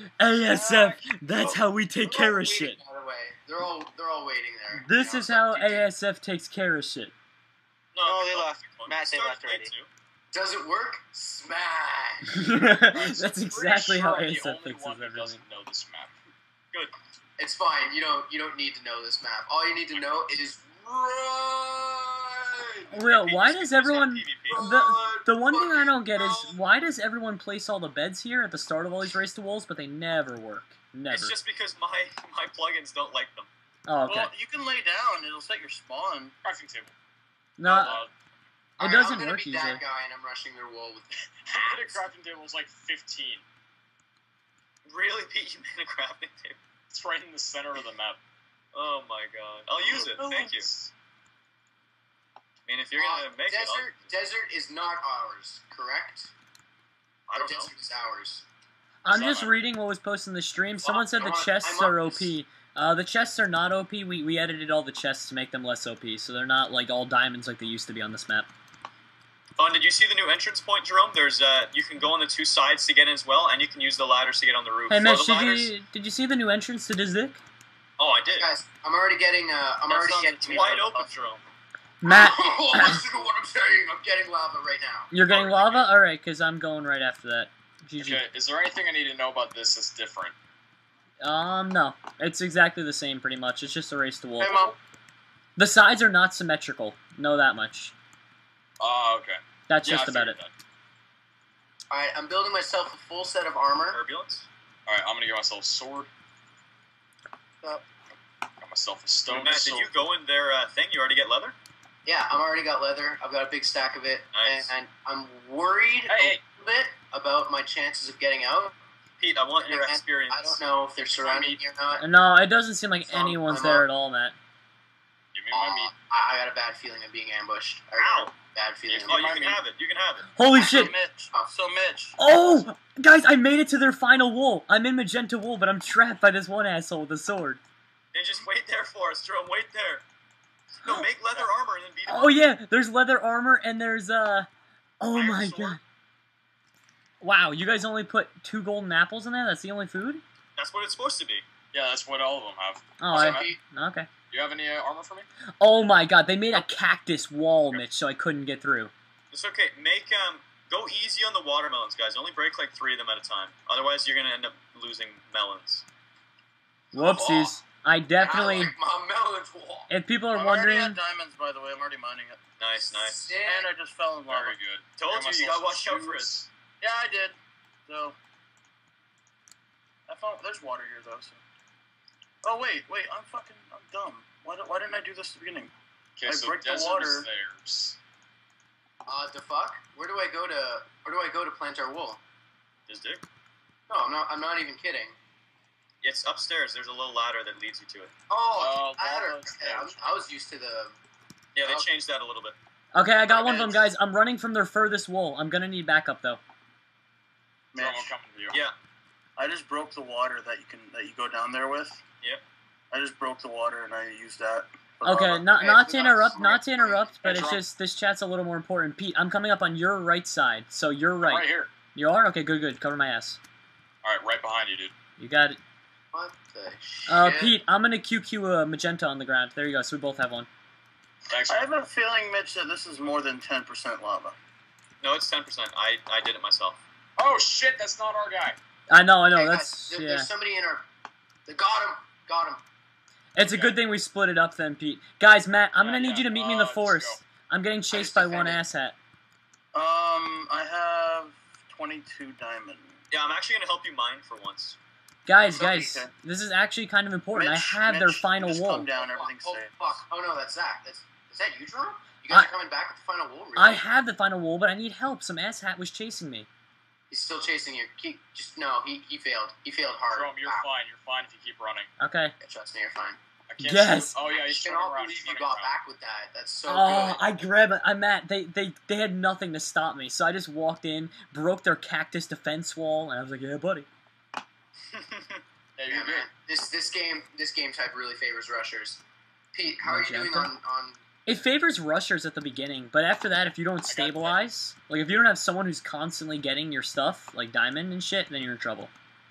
my god! ASF, that's how we take They're care of shit. By the way, they're all they're all waiting there. This You is know, how so- ASF takes care of shit. No, Oh, good they luck. left. Matt, they Start left play already. two. Does it work? Smash! that's exactly sure how ASF only fixes one who everything. doesn't know this map. Good. It's fine. You don't you don't need to know this map. All you need to know is run. Will, PvP, why does everyone? The the one thing I don't get is why does everyone place all the beds here at the start of all these race to walls, but they never work. Never. It's just because my my plugins don't like them. Oh, okay. Well, you can lay down. It'll set your spawn. Crafting table. No, Uh, it Alright, doesn't I'm gonna work be usually. that guy, and I'm rushing their wall with. I made a crafting table was like 15. Really, Pete? You made a crafting table? It's right in the center of the map. Oh my god. I'll use it. Thank you. I mean, if you're gonna Uh, make desert, it, desert is not ours, correct? I'll, I Or don't know. desert is ours. I'm just reading what was posted in the stream. Someone said the chests are OP. Uh, the chests are not OP. We, we edited all the chests to make them less OP, so they're not like all diamonds like they used to be on this map. Fun. Did you see the new entrance point, Jerome? There's uh, you can go on the two sides to get in as well, and you can use the ladders to get on the roof. Hey For Mitch, the did ladders, you did you see the new entrance to Dizdik? Oh, I did. Guys, I'm already getting. Uh, I'm That already getting. it's wide open, Jerome. Matt, Oh, listen to what I'm saying. I'm getting lava right now. you're getting lava. All right, because I'm going right after that. GG. Okay, is there anything I need to know about this that's different? Um, no, it's exactly the same pretty much. It's just a race to wall. Hey, mom. The sides are not symmetrical. Know that much. Oh, okay. That's Yeah, just I about it. figured All right, I'm building myself a full set of armor. Turbulence. Alright, I'm gonna get myself a sword. Yep. Got myself a stone Matt, did you go in their uh, thing? You already get leather? Yeah, I'm already got leather. I've got a big stack of it, Nice. and I'm worried Hey, hey. a little bit about my chances of getting out. Pete, I want your And experience. I don't know if they're surrounding me or not. No, it doesn't seem like So, anyone's I'm there up. at all, Matt. Give me my Uh, meat. I, I got a bad feeling of being ambushed. I Ow. Got a bad feeling. Oh, you can have it. You can have it. Holy So shit! Mitch. So Mitch. Oh, guys, I made it to their final wall. I'm in magenta wool, but I'm trapped by this one asshole with a sword. Then just wait there for us, Jerome. Wait there. No, make leather armor and then beat him. Oh yeah, there's leather armor and there's uh. Oh Iron my sword. god. Wow, you guys only put two golden apples in there? That's the only food? That's what it's supposed to be. Yeah, that's what all of them have. Oh, What's I, up, Matt? okay. You have any uh, armor for me? Oh my god, they made a cactus wall, Mitch, so I couldn't get through. It's okay. Make um, go easy on the watermelons, guys. Only break like three of them at a time. Otherwise, you're gonna end up losing melons. Whoopsies. I definitely. I like my melon wall. If people are I'm already wondering, at diamonds, by the way. I'm already mining it. Nice, nice. Sick. And I just fell in lava. Very good. Told you, you gotta watch some out for it. Yeah, I did. So I found there's water here though. So. Oh wait, wait, I'm fucking, I'm dumb. Why, don't- why didn't I do this at the beginning? Okay, I so break the desert water. is theirs. Uh, the fuck? Where do I go to? Where do I go to plant our wool? Just dig. No, I'm not. I'm not even kidding. It's upstairs. There's a little ladder that leads you to it. Oh, Oh, ladder. Okay, I'm- I was used to the. Yeah, they changed that a little bit. okay, I got one of them, guys. I'm running from their furthest wall. I'm gonna need backup though. Mitch, Jerome, I'm coming to you. Yeah. I just broke the water that you can that you go down there with. Yep. I just broke the water and I used that. Okay, not not to interrupt, not to interrupt, but it's just this chat's a little more important. Pete, I'm coming up on your right side, so you're right. Right here. You are okay. Good, good. Cover my ass. All right, right behind you, dude. You got it. What the shit? Uh, Pete, I'm gonna QQ a magenta on the ground. There you go. So we both have one. Thanks. I have a feeling, Mitch, that this is more than ten percent lava. No, it's ten percent. I I did it myself. Oh shit, that's not our guy. I know, I know. Hey, guys, That's there- yeah. There's somebody in our. They got him. Got him. It's a good thing we split it up then, Pete. Guys, Matt, I'm Yeah, gonna need yeah. you to meet me in Uh, the let's forest. I'm getting chased by one defended. asshat. Um, I have twenty-two diamond. Yeah, I'm actually gonna help you mine for once. Guys, Okay, guys, okay. this is actually kind of important. Mitch, I have their final just wall. Come down, everything's oh, safe. fuck. Oh no, that's Zach. That's is that you, Jerome? You guys I- are coming back with the final wall. Really? I have the final wall, but I need help. Some asshat was chasing me. He's still chasing you. Keep just no. He he failed. He failed hard. Jerome, you're Ah, fine. You're fine if you keep running. Okay. Trust me, you're fine. I can't Yes. See oh yeah, I he's turning cannot around. believe He's you turning got around. back with that. That's so oh, good. I grab it. I'm at. They they they had nothing to stop me, so I just walked in, broke their cactus defense wall, and I was like, "Yeah, buddy." Yeah, Yeah, you're man. good. This this game this game type really favors rushers. Pete, how are you doing on on? It favors rushers at the beginning, but after that, if you don't stabilize, like if you don't have someone who's constantly getting your stuff, like diamond and shit, then you're in trouble.